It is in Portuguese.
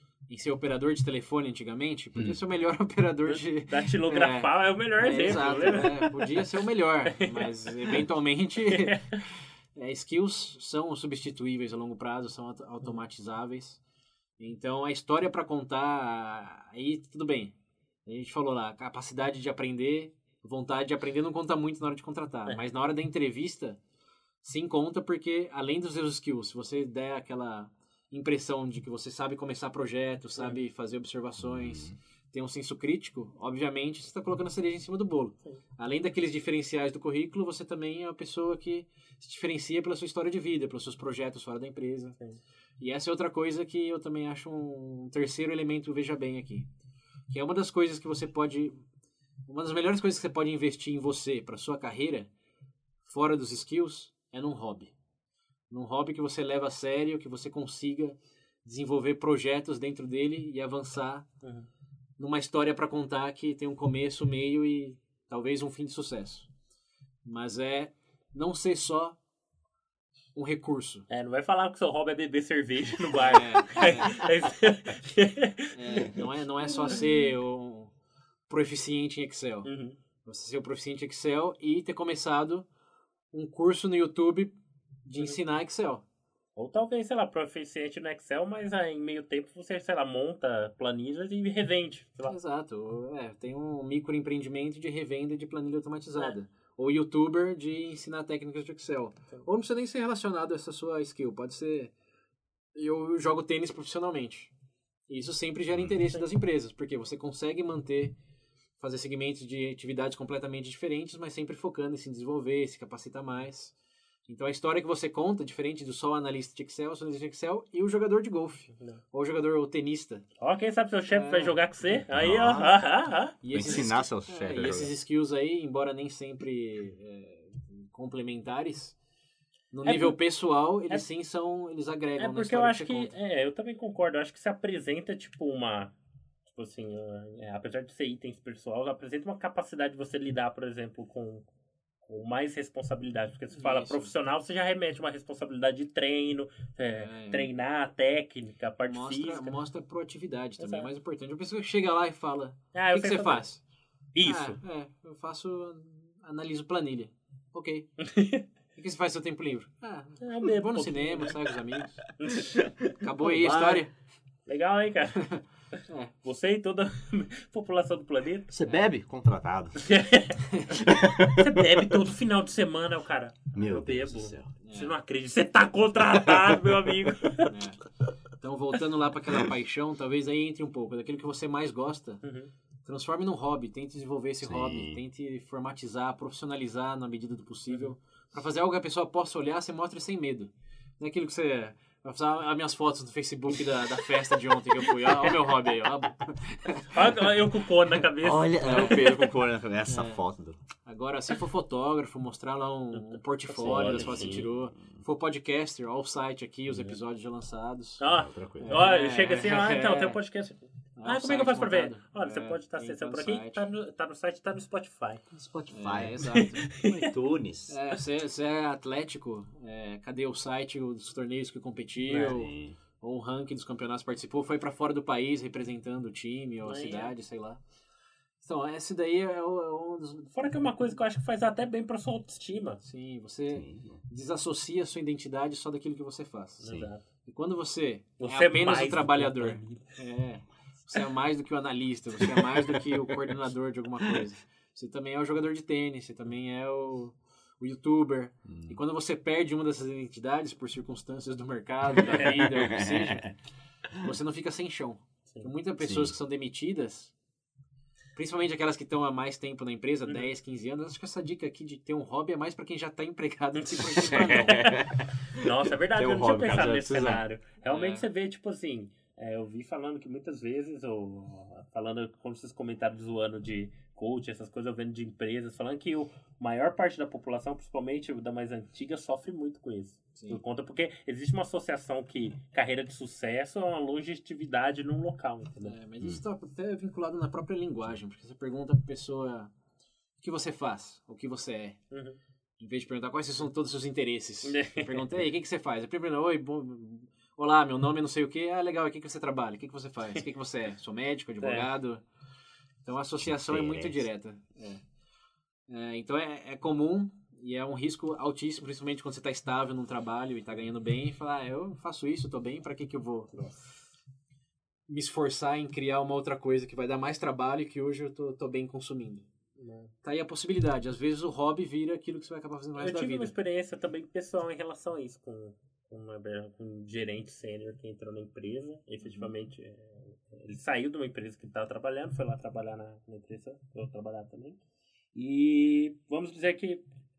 em ser operador de telefone antigamente, podia Hum. ser o melhor operador de. Datilografar é, o melhor É, exemplo. exato, né? é, podia ser o melhor, mas eventualmente é, skills são substituíveis a longo prazo, são auto- automatizáveis. Então a história para contar, aí tudo bem. A gente falou lá, capacidade de aprender, vontade de aprender não conta muito na hora de contratar, É. mas na hora da entrevista sim conta porque além dos seus skills, se você der aquela impressão de que você sabe começar projetos, sabe fazer observações, tem um senso crítico, obviamente você está colocando a cereja em cima do bolo. Sim. Além daqueles diferenciais do currículo, você também é uma pessoa que se diferencia pela sua história de vida, pelos seus projetos fora da empresa. Sim. E essa é outra coisa que eu também acho um terceiro elemento, veja bem aqui. Que é uma das coisas que você pode. Uma das melhores coisas que você pode investir em você, para sua carreira, fora dos skills, é num hobby. Num hobby que você leva a sério, que você consiga desenvolver projetos dentro dele e avançar Uhum. numa história para contar que tem um começo, meio e talvez um fim de sucesso. Mas é não ser só um recurso. É, não vai falar que o seu hobby é beber cerveja no bar. É, é, é, não, é, não é só ser um, proficiente em Excel. Uhum. Você ser o proficiente em Excel e ter começado um curso no YouTube de Uhum. ensinar Excel. Ou talvez, sei lá, proficiente no Excel, mas ah, em meio tempo você, sei lá, monta planilhas e revende. Sei lá. Exato. É, tem um microempreendimento de revenda de planilha automatizada. Ou youtuber de ensinar técnicas de Excel. Sim. Ou não precisa nem ser relacionado a essa sua skill. Pode ser. Eu jogo tênis profissionalmente. E Isso sempre gera interesse Sim. das empresas, porque você consegue manter, fazer segmentos de atividades completamente diferentes, mas sempre focando em se desenvolver, se capacitar mais. Então a história que você conta, diferente do só analista de Excel, o analista de Excel e o jogador de golfe, Não. ou o jogador ou tenista. Ó, quem sabe seu chefe É. vai jogar com você? Aí, ó. Ah. ah, ah. E ensinar seus é, chefes e a esses skills aí, embora nem sempre é, complementares, no É nível por- pessoal, eles é- sim são, eles agregam É na porque eu história acho você que. conta. É, eu também concordo. Eu acho que se apresenta, tipo, uma. Tipo assim, é, apesar de ser itens pessoal, apresenta uma capacidade de você lidar, por exemplo, com, com mais responsabilidade. Porque se fala Isso. profissional, você já remete uma responsabilidade de treino, é, É. treinar, técnica, a parte Mostra, física. mostra proatividade também, é Exato. mais importante. A pessoa chega lá e fala, Ah, o que, que você fazer. faz? Isso. Ah, é, eu faço, analiso planilha. Ok. O que você faz seu tempo livre? Ah, eu bebo vou um no pouquinho, cinema, né? sai com os amigos. Acabou aí a história. Legal, hein, cara? É. Você e toda a população do planeta. Você bebe? Contratado. Você bebe todo final de semana, o cara. Meu Eu Deus bebo. do céu. Você não acredita. Você tá contratado, meu amigo. É. Então, voltando lá para aquela paixão, talvez aí entre um pouco daquilo que você mais gosta, Uhum. transforme num hobby, tente desenvolver esse Sim. hobby, tente formatizar, profissionalizar na medida do possível, Pra fazer algo que a pessoa possa olhar, você mostra sem medo. Não é aquilo que você vai usar as minhas fotos no Facebook da, da festa de ontem que eu fui. Olha o meu hobby aí, ó. Olha eu com o cone na cabeça. Olha, é o Pedro com cor na Essa É. foto do. Agora, se for fotógrafo, mostrar lá um, um portfólio das fotos que tirou. For podcaster, ó o site aqui, os episódios já lançados. Ah, Outra coisa. Olha, É. chega assim, ah, então, tem um podcast. Ó Ah, como é que eu site faço pra ver? Olha, você É, pode estar acessando no por aqui, site. tá no, tá no site, tá no Spotify. Spotify. É, exato. iTunes. É, você, você é atlético, é, cadê o site dos torneios que competiu? Ou o ranking dos campeonatos que participou? Foi pra fora do país representando o time ou a cidade, sei lá. Então, esse daí é, é um dos. Fora que é uma coisa que eu acho que faz até bem pra sua autoestima. Sim, você Sim. desassocia a sua identidade só daquilo que você faz. Sim. Exato. E quando você, Você é apenas mais o do que trabalhador, é, você é mais do que o analista, você é mais do que o coordenador de alguma coisa. Você também é o jogador de tênis, você também é o, o youtuber. Hum. E quando você perde uma dessas identidades por circunstâncias do mercado, da vida, ou o que seja, você não fica sem chão. Sim. Tem muitas pessoas Sim. que são demitidas, principalmente aquelas que estão há mais tempo na empresa, Uhum. 10, 15 anos, acho que essa dica aqui de ter um hobby é mais para quem já está empregado do que pra quem tá não. Nossa, é verdade, um eu não tinha hobby, pensado nesse precisa- cenário. Realmente É. você vê, tipo assim, é, eu vi falando que muitas vezes, ou falando, como vocês comentaram, zoando de coach, essas coisas, eu vendo de empresas, falando que o maior parte da população, principalmente da mais antiga, sofre muito com isso. Sim. Por conta, porque existe uma associação que carreira de sucesso é uma longevidade num local, entendeu? É, mas isso está até vinculado na própria linguagem, porque você pergunta pra pessoa o que você faz, o que você é. Uhum. Em vez de perguntar quais são todos os seus interesses. Pergunta, ei, o que, que você faz? Eu primeiro, oi, bom, olá, meu nome é não sei o que. Ah, legal, o que, que você trabalha? O que, que você faz? O que, que você é? Sou médico, advogado? Então a associação é muito direta. É. É, então é, é comum e é um risco altíssimo, principalmente quando você está estável num trabalho e está ganhando bem, e falar, ah, eu faço isso, estou bem, para que, que eu vou me esforçar em criar uma outra coisa que vai dar mais trabalho e que hoje eu tô, tô bem consumindo. Tá aí a possibilidade. Às vezes o hobby vira aquilo que você vai acabar fazendo mais Eu da tive uma vida. experiência também pessoal em relação a isso, com, uma- um gerente sênior que entrou na empresa. Efetivamente, é, ele saiu de uma empresa que estava trabalhando, foi lá trabalhar na, na empresa que eu trabalhava também. E vamos dizer que